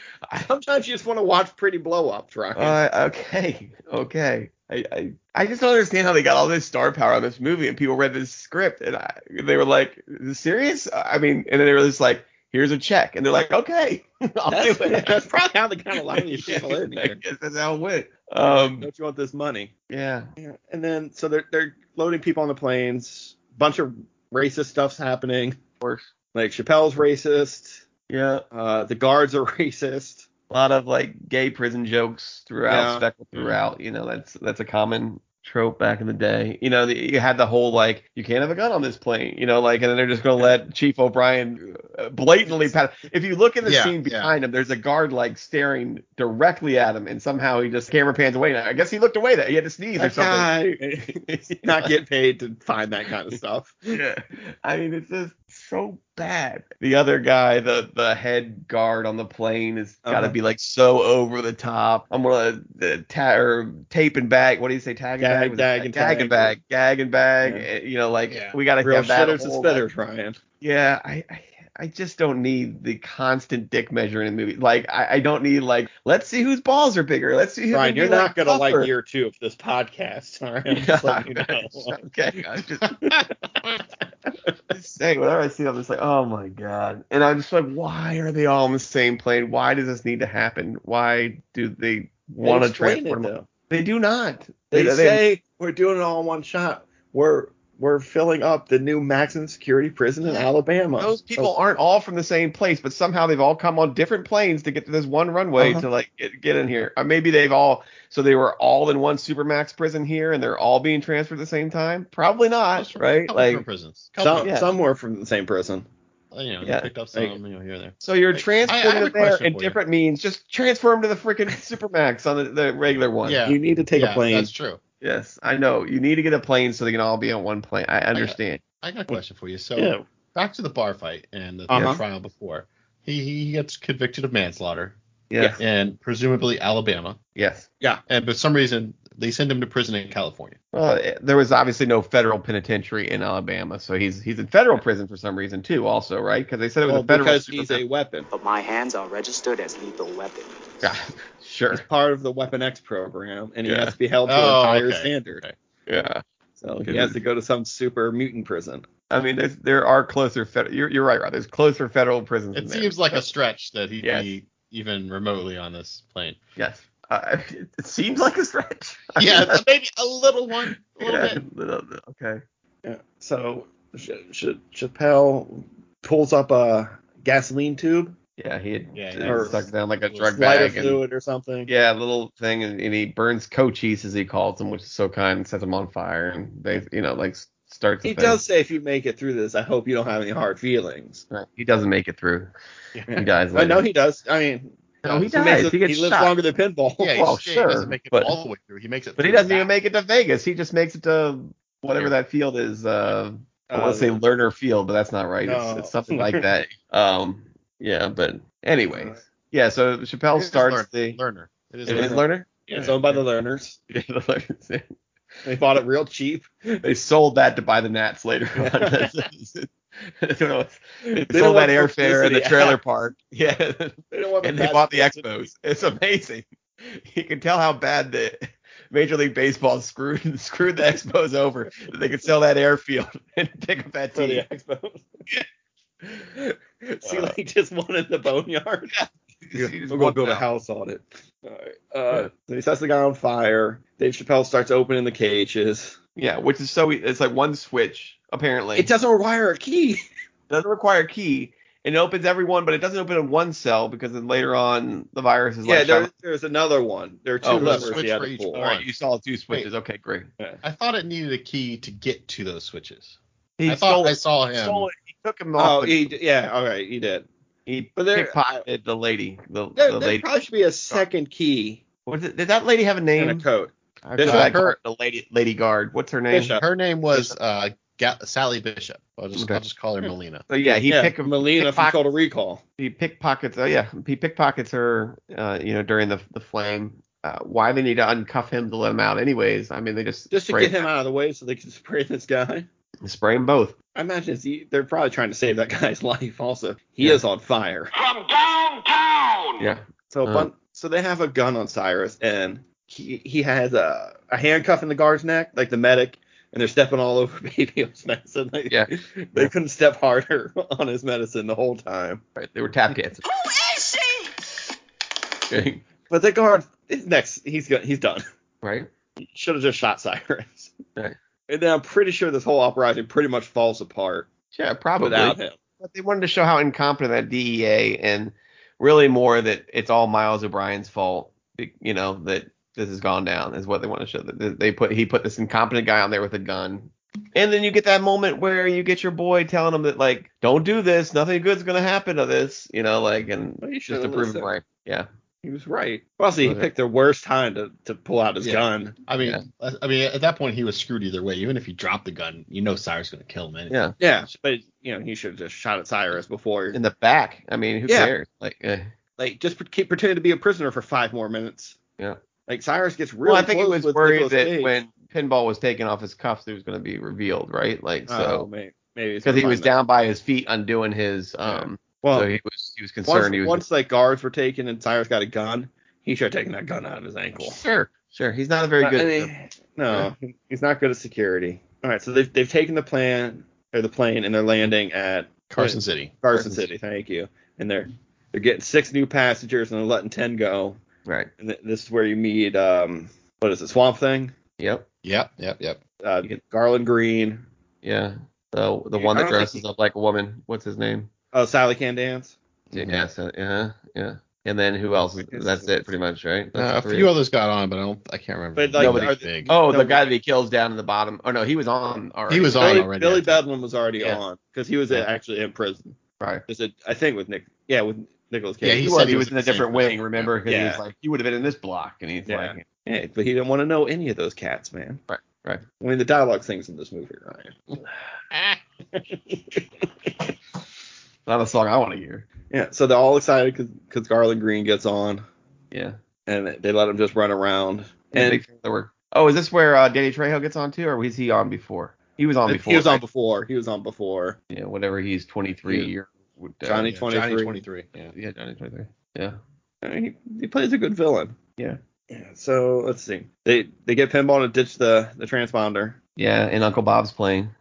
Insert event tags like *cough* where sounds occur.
Sometimes you just want to watch pretty blow ups, right? Uh, okay, okay. I, I I just don't understand how they got all this star power on this movie, and people read this script, and I, they were like, "Is this serious?" Uh, I mean, and then they were just like, "Here's a check," and they're like, "Okay, *laughs* I'll That's, do *laughs* it." *laughs* that's probably how they kind of line these people in I here. guess that's how it went. Um, Don't you want this money? yeah. Yeah. And then so they're they're loading people on the planes. Bunch of racist stuff's happening. Worse. Like Chappelle's racist. Yeah. Uh, the guards are *laughs* racist. A lot of like gay prison jokes throughout, Yeah. speckled throughout. You know, that's that's a common trope back in the day. You know, the, you had the whole like you can't have a gun on this plane. You know, like and then they're just gonna let Chief O'Brien uh, blatantly *laughs* pat. If you look in the Yeah, scene yeah. behind him, there's a guard like staring directly at him, and somehow he just camera pans away. I guess he looked away. That he had to sneeze or That something. guy *laughs* *laughs* not get paid to find that kind of stuff. Yeah. I mean, it's just so bad. The other guy, the the head guard on the plane, has got to Uh-huh. be like so over the top. I'm gonna uh, ta- or tape and bag. What do you say? Tag and Gag, bag. Was it- dag, and gag tag. and bag. Gag and bag. Yeah. eh, You know, *laughs* like Yeah. we gotta Real have that. shitters is whole, better, like- Ryan. yeah, I. I I just don't need the constant dick measure in a movie. Like, I, I don't need like, let's see whose balls are bigger. Let's see. who Ryan, can be, you're not gonna tougher. like year two of this podcast. All *laughs* right, I'm *laughs* just letting you know. okay, *laughs* I just, just saying. Whenever I see them, it's like, oh my god. And I'm just like, why are they all on the same plane? Why does this need to happen? Why do they want to Explain it, transport them? though. They do not. They say we're doing it all in one shot. We're we're filling up the new maximum security prison in Alabama. those people aren't all from the same place, but somehow they've all come on different planes to get to this one runway Uh-huh. to like get, get in here. Or maybe they've all so they were all in one supermax prison here and they're all being transferred at the same time. Probably not, right? Couple Like different prisons. Couple, some, yeah. some were from the same prison. you know, yeah, you picked up some like- you know, here or there. So you're Like, I- I transporting have a them there question in for you. different means. Just transfer them to the *laughs* freaking Supermax on the, the regular one. Yeah. You need to take yeah, a plane. That's true. Yes, I know. You need to get a plane so they can all be on one plane. I understand. I got a question for you. So Yeah. back to the bar fight and the, the Uh-huh. trial before. He, he gets convicted of manslaughter Yes. and presumably Alabama. Yes. And for some reason, they send him to prison in California. Well, eh, there was obviously no federal penitentiary in Alabama, so he's he's in federal prison for some reason too. Also, right? Because they said it was Well, a federal. because he's supermax. a weapon. but my hands are registered as lethal weapon. God, *laughs* *laughs* He's sure. part of the Weapon X program, and he Yeah. has to be held to Oh, a higher okay. standard. Okay. Yeah. So Okay. he has to go to some super mutant prison. I mean, there's, there are closer. Fed- you're, you're right, Rod. There's closer federal prisons. in It there. seems like a stretch that he'd Yes. be even remotely on this *laughs* plane. yes. Uh, *laughs* it seems like a stretch. I mean, yeah, maybe a little one. A little yeah, bit. little- Okay. Yeah. So Ch- Ch- Chappelle pulls up a gasoline tube Yeah, he had Yeah, he yeah. was stuck down like a Little drug lighter bag. And, fluid or something. yeah, a little thing, and, and he burns Cochise as he calls him, which is so kind, and sets him on fire, and they, you know, like s- starts. the He thing. does say, if you make it through this, I hope you don't have any hard feelings. Right, He doesn't make it through. Yeah. Oh, He dies. I Later. know he does. I mean, No, he makes dies. it- He gets lives shot. longer than pinball. *laughs* Yeah, he- Well, yeah, he sure, doesn't make it but- all the way through. He makes it But he through doesn't the even back. make it to Vegas. He just makes it to whatever that field is. Uh, Um, I want to say Lerner Field, but that's not right. It's, No. it's something *laughs* like that. Um, yeah, but anyways, yeah. So Chappelle It is starts Lerner. the. Lerner. It is It is Lerner. *laughs* Lerner. It's owned by the learners. Yeah, the Lerner. They bought it real cheap. they sold that to buy the Nats later on. *laughs* I don't know. They, don't sold that want airfare and publicity. *laughs* the *laughs* trailer park. Yeah. They don't want and they bought the Expos. It's amazing. You can tell how bad the Major League Baseball screwed *laughs* screwed the Expos over. that They could sell that airfield *laughs* and pick up that for team. *laughs* the *laughs* Expos. See, like just one in the boneyard. You just We're gonna walk build a out. house on it. Alright, Uh, so he sets the guy on fire. Dave Chappelle starts opening the cages. Yeah, which is so e, it's like one switch apparently. It doesn't require a key. doesn't require a key. and It opens every one, but it doesn't open in one cell because then later on the virus is yeah, like. there, there's another one. There are two Oh, there's a levers switch he had for to each pull. all right, you saw two switches. Wait. Okay, great. I thought it needed a key to get to those switches. He I thought stole, I saw he him. stole it. He took him Oh, off. he, the, d- yeah, all right, he did. he but there- pickpocketed the lady. The, There, the there lady. probably should be a second key Was it, did that lady have a and a name? code. I Bishop. forgot I Her- called her the lady lady guard. What's her name? Bishop. Her name was uh, Ga- Sally Bishop. I'll just, Okay. I'll just call her Melina. So yeah, he yeah, pick Melina from pickpock- Total Recall. he pickpockets. Oh yeah, he pickpockets her. Uh, you know, during the the flame. Uh, why they need to uncuff him to let him out? Anyways, I mean they just Just to spray, get him out of the way so they can *laughs* spray this guy. Spray him both. I imagine it's, e- they're probably trying to save that guy's *laughs* life also. He Yeah. is on fire. From downtown. Yeah. So a Uh. bun- so they have a gun on Cyrus, and he he has a, a handcuff in the guard's neck, like the medic, and they're stepping all *laughs* over baby O's medicine. They, *laughs* Yeah. they couldn't step harder *laughs* on his medicine the whole time. Right. They were tap dancing. Who is she? Okay. But the guard his next he's go, he's done. *laughs* right? Should have just shot Cyrus. Right. And then I'm pretty sure this whole uprising pretty much falls apart Yeah, probably. without him. But they wanted to show how incompetent that DEA and really more that it's all Miles O'Brien's fault. You know that this has gone down is what they want to show. That they put he put this incompetent guy on there with a gun. And then you get that moment where you get your boy telling him that like, don't do this, nothing good's gonna happen to this, you know, like, and Well, you just should've to prove listened. him right. Yeah, He was right. Well, see, he Okay. picked the worst time to, to pull out his Yeah. gun. I mean, Yeah. I- I mean, at that point he was screwed either way. Even if he dropped the gun, you know Cyrus gonna kill him. Anyway. yeah. Yeah, but you know he should have just shot at Cyrus before. In the back, I mean, who Yeah. cares? Like, eh. like just pre- keep pretending to be a prisoner for five more minutes. Yeah. Like Cyrus gets really. well, I think he close was with worried Nicolas that Cage. when Pinball was taken off his cuffs, it was gonna be revealed, right? Like, so. oh, may- maybe it's because he gonna was find that. down by his feet undoing his um Well, so he was he was concerned once, he was once like guards were taken and Cyrus got a gun, he should have taken that gun out of his ankle. sure sure he's not a very Uh, good and he- no, he's not good at security. All right, so they've they've taken the plan or the plane and they're landing at Carson City. Carson Carson City. Thank you. And they're they're getting six new passengers and they're letting ten go. right And th- this is where you meet um what is it Swamp Thing, yep Yep, yep, yep. uh, You get- Garland Green, yeah so the Yeah, one I that don't think dresses he- up like a woman what's his name oh Sally Can Dance. yeah so, yeah yeah and then who else is- It's- that's it pretty much right Uh, That's the a three. few others got on, but I don't. I can't remember. But, like, Nobody's are the- big. oh No, the but- guy that he kills down in the bottom oh no he was on already. He was on Billy, already. Billy I think. Bedlam was already Yeah. on because he was uh, actually in prison. right Is it- I think with Nick. Yeah, with Nicholas Cage. Yeah, he, he was said he he was was in a the same different person. wing remember because he Yeah. was like he would have been in this block and he's Yeah. like Yeah, but he didn't want to know any of those cats, man. Right, right. I mean, the dialogue things in this movie, Ryan. not a song I want to hear Yeah, so they're all excited because Garland Green gets on, yeah and they let him just run around. And And they were- oh, is this where uh, Danny Trejo gets on too, or was he on before? He was on before. he was on right? before. He was on before. Yeah, whenever he's 23 year. would, uh, Johnny Yeah, Johnny 23. 23. Yeah. Yeah, Johnny 23. Yeah. I mean, he, he plays a good villain. Yeah. Yeah. So let's see. They they get pinball to ditch the the transponder, Yeah, and Uncle Bob's playing.